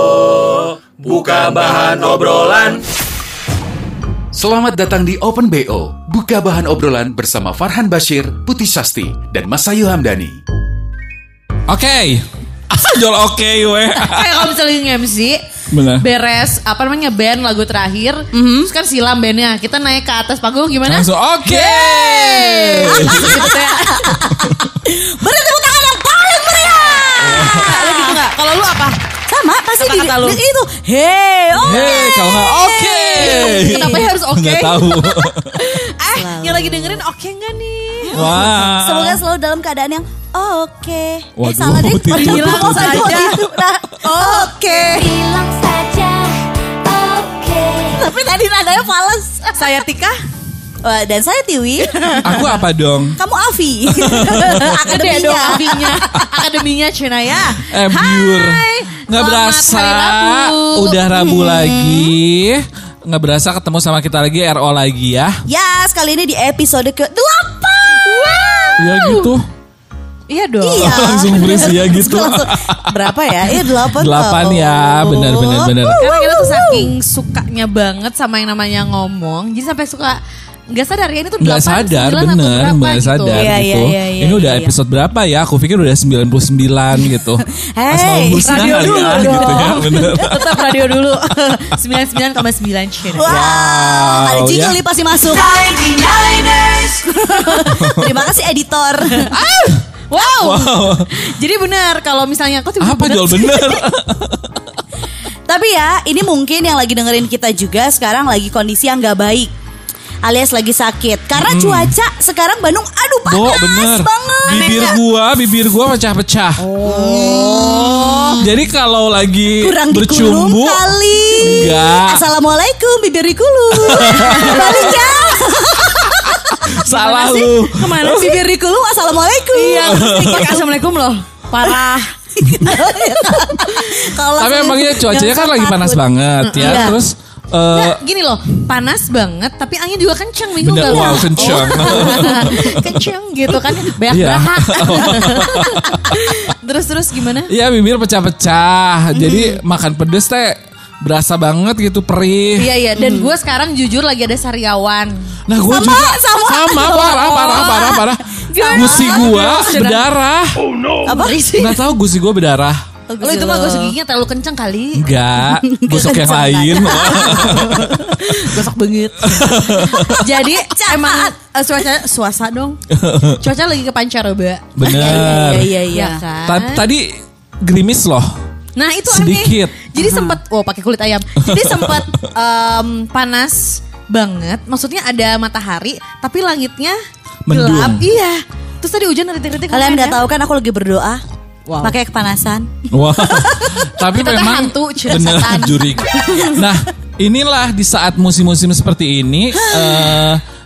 Buka bahan obrolan. Selamat datang di Open BO, buka bahan obrolan bersama Farhan Bashir, Putih Sasti, dan Mas Ayu Hamdani. Oke. Asal jual oke weh. kayak kalau misalnya MC Bener. beres apa namanya band lagu terakhir terus kan silam bandnya kita naik ke atas panggung gimana Langsung oke. gitu kayak Beri tepuk tangan yang paling meriah. Lu gitu nggak kalau lu apa Sama pasti di, Kata-kata lu. di- itu. Hey, oke. Hei, kalau nggak oke. Kenapa ya harus oke? Nggak tahu. eh yang lagi dengerin oke nggak nih Wah. Ah. Semoga selalu dalam keadaan yang oke. Eh, Waduh, salah deh. tidur. Waduh, Hilang waduh, saja. waduh, nah, Oke. bilang saja oke Tapi tadi nadanya fals. saya Tika Wah, dan saya Tiwi. Aku apa dong? Kamu Avi. gede dong Akademinya. akademinya akademinya Cina ya Eh, biur. Nggak selamat berasa. hari Rabu. Hmm. Udah Rabu lagi. Nggak berasa ketemu sama kita lagi RO lagi ya. Ya, sekali ini di episode ke-8. Ya gitu. iya dong Iya. Langsung berisi ya gitu. Langsung. Berapa ya? Iya, 8. Delapan ya, benar benar benar. karena kita tuh saking sukanya banget sama yang namanya ngomong jadi sampai suka nggak sadar ya ini tuh Nggak delapan, sadar sembilan, atau bener berapa Nggak gitu. sadar Iya, iya, gitu iya, iya, Ini udah iya. episode berapa ya Aku pikir udah 99 gitu Hey, Asmaul Husna radio kali ya dulu gitu ya dong. Bener Tetap radio dulu. 99,9 Cina. Wow, ada Wow, jingle ya. nih pasti masuk. Terima kasih editor. Wow. Jadi benar kalau misalnya kok tiba-tiba Apa bener jual sih? bener Tapi ya, ini mungkin yang lagi dengerin kita juga sekarang lagi kondisi yang nggak baik. Alias lagi sakit. Karena cuaca sekarang Bandung aduh panas Hmm. Bo bener banget. Bibir gua Bibir gua pecah-pecah Jadi kalau lagi Oh. kurang dikulum bercumbu kali. Enggak. Assalamualaikum bibir dikulum. Balik ya. Salah sih? lu Kemana sih? Bibir dikulum assalamualaikum. Iya, terus diklik assalamualaikum loh. Parah. Kalau Tapi langsung emangnya itu, cuacanya jangan kan sok lagi ya. takut. panas banget Iya. ya Terus eh Nah, gini loh, panas banget tapi angin juga kenceng minggu Bener nggak? wow kenceng Oh. kenceng gitu kan banyak Iya. berahak terus terus gimana Iya bibir pecah-pecah. Jadi makan pedes teh berasa banget gitu perih. iya iya dan gue sekarang jujur lagi ada sariawan Nah gue Sama, juga sama. parah parah parah parah. Gusi gue berdarah. Apa? Nggak tahu gusi gue berdarah. lo Oh, itu mah gosok giginya terlalu kenceng kali Enggak, gosok yang Kenceng lain. gosok banget jadi emang eh, cuaca suasa dong cuaca lagi ke pancaroba Bener. Iya iya iya. Iya kan Ta- Tadi gerimis loh. nah itu sedikit. Hmm. aneh jadi sempet oh pakai kulit ayam jadi sempet em, panas banget maksudnya ada matahari tapi langitnya gelap Mendung. iya terus tadi hujan rintik-rintik Kalian kemarin udah ya. tahu kan aku lagi berdoa. Wow. Pakai kepanasan. Wah. Tapi Kita tuh memang hantu, cira bener setan. jurik. Nah, inilah di saat musim-musim seperti ini eh